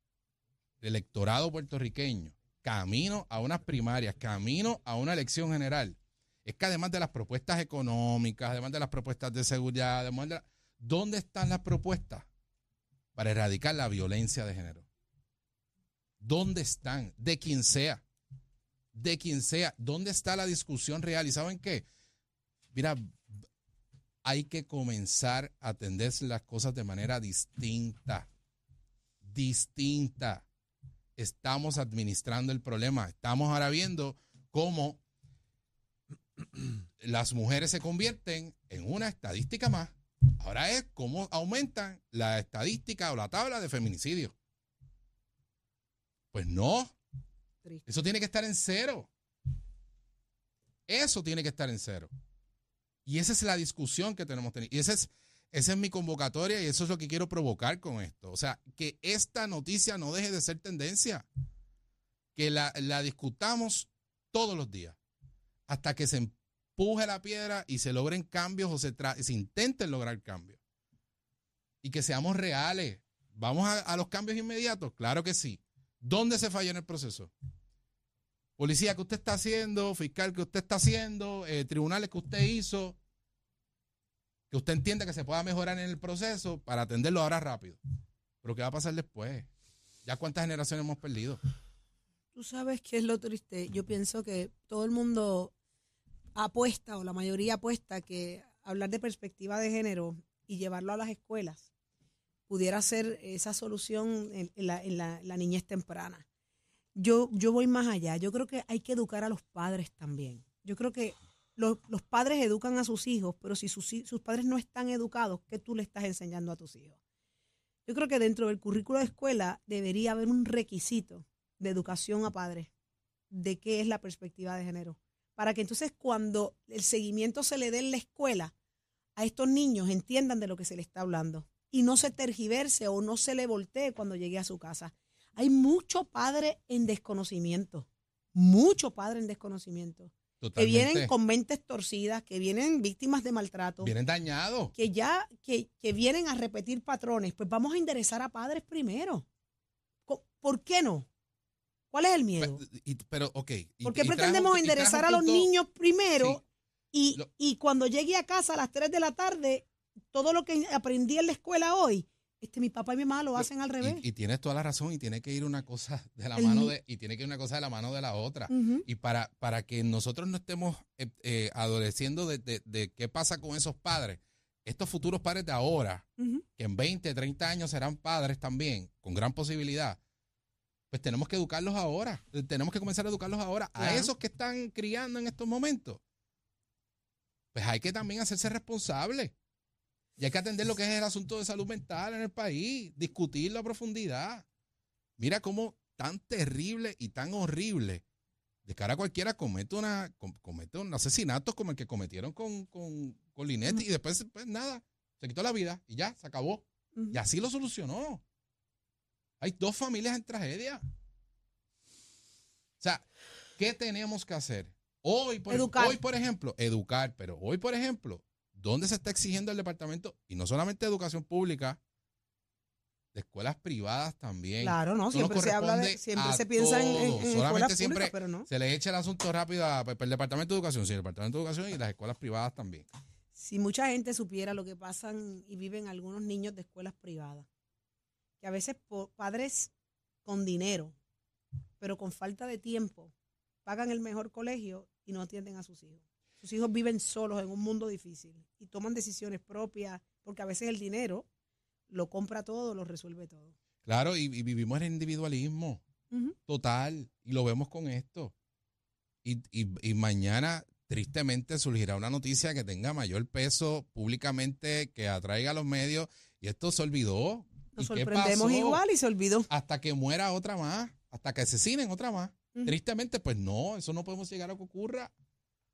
el electorado puertorriqueño, camino a unas primarias, camino a una elección general, es que además de las propuestas económicas, además de las propuestas de seguridad, de ¿dónde están las propuestas? para erradicar la violencia de género. ¿Dónde están? De quien sea. De quien sea. ¿Dónde está la discusión real? ¿Y saben qué? Mira, hay que comenzar a atender las cosas de manera distinta. Distinta. Estamos administrando el problema. Estamos ahora viendo cómo las mujeres se convierten en una estadística más. Ahora es cómo aumentan la estadística o la tabla de feminicidio. Pues no, Triste. eso tiene que estar en cero. Eso tiene que estar en cero. Y esa es la discusión que tenemos que tener. Y ese es esa es mi convocatoria y eso es lo que quiero provocar con esto. O sea, que esta noticia no deje de ser tendencia, que la, la discutamos todos los días, hasta que se empuje la piedra y se logren cambios o se, se intenten lograr cambios. Y que seamos reales. ¿Vamos a, a los cambios inmediatos? Claro que sí. ¿Dónde se falló en el proceso? Policía, ¿qué usted está haciendo? Fiscal, ¿qué usted está haciendo? Eh, tribunales que usted hizo. Que usted entienda que se pueda mejorar en el proceso para atenderlo ahora rápido. Pero ¿qué va a pasar después? ¿Ya cuántas generaciones hemos perdido? Tú sabes qué es lo triste. Yo pienso que todo el mundo apuesta, o la mayoría apuesta, que hablar de perspectiva de género y llevarlo a las escuelas pudiera ser esa solución en, la, niñez temprana. Yo, yo voy más allá. Yo creo que hay que educar a los padres también. Yo creo que los, padres educan a sus hijos, pero si sus, sus padres no están educados, ¿qué tú le estás enseñando a tus hijos? Yo creo que dentro del currículo de escuela debería haber un requisito de educación a padres de qué es la perspectiva de género. Para que entonces cuando el seguimiento se le dé en la escuela, a estos niños entiendan de lo que se le está hablando y no se tergiverse o no se le voltee cuando llegue a su casa. Hay mucho padre en desconocimiento, mucho padre en desconocimiento, que vienen con mentes torcidas, que vienen víctimas de maltrato, Vienen dañados. que ya que, que vienen a repetir patrones. Pues vamos a enderezar a padres primero. ¿Por qué no? ¿Cuál es el miedo? Pero, pero, ok. y- ¿Por qué y pretendemos enderezar a los punto- niños primero y, Lo- y cuando llegue a casa a las 3 de la tarde, todo lo que aprendí en la escuela hoy, este mi papá y mi mamá lo hacen al revés? Y, y tienes toda la razón y tiene que ir una cosa de la El mano de y tiene que ir una cosa de la mano de la otra. Y para, para que nosotros no estemos eh, eh, adoleciendo de, de- de qué pasa con esos padres, estos futuros padres de ahora, que en 20, 30 años serán padres también, con gran posibilidad, pues tenemos que educarlos ahora. Eh, Tenemos que comenzar a educarlos ahora. A esos que están criando en estos momentos, pues hay que también hacerse responsables. Y hay que atender lo que es el asunto de salud mental en el país, discutirlo a profundidad. Mira cómo tan terrible y tan horrible de cara a cualquiera comete una com- comete un asesinato como el que cometieron con, con, con Linetti y después pues nada, se quitó la vida y ya, se acabó. Y así lo solucionó. Hay dos familias en tragedia. O sea, ¿qué tenemos que hacer? Hoy, por, Educar. hoy, por ejemplo, educar, pero hoy, por ejemplo, ¿dónde se está exigiendo el departamento? Y no solamente educación pública, de escuelas privadas también. Claro, no, siempre se habla de, siempre se piensa en, en, Solamente siempre públicas, pero no. Se le echa el asunto rápido a- para el departamento de educación, sí, el departamento de educación y las escuelas privadas también. Si mucha gente supiera lo que pasan y viven algunos niños de escuelas privadas, que a veces padres con dinero, pero con falta de tiempo, pagan el mejor colegio y no atienden a sus hijos. Sus hijos viven solos en un mundo difícil y toman decisiones propias, porque a veces el dinero lo compra todo, lo resuelve todo. Claro, y, y vivimos en el individualismo total y lo vemos con esto. Y, y- y mañana, tristemente, surgirá una noticia que tenga mayor peso públicamente, que atraiga a los medios y esto se olvidó. Nos ¿Y qué sorprendemos igual y se olvidó. Hasta que muera otra más, hasta que asesinen otra más. Tristemente, pues no, eso no podemos llegar a que ocurra.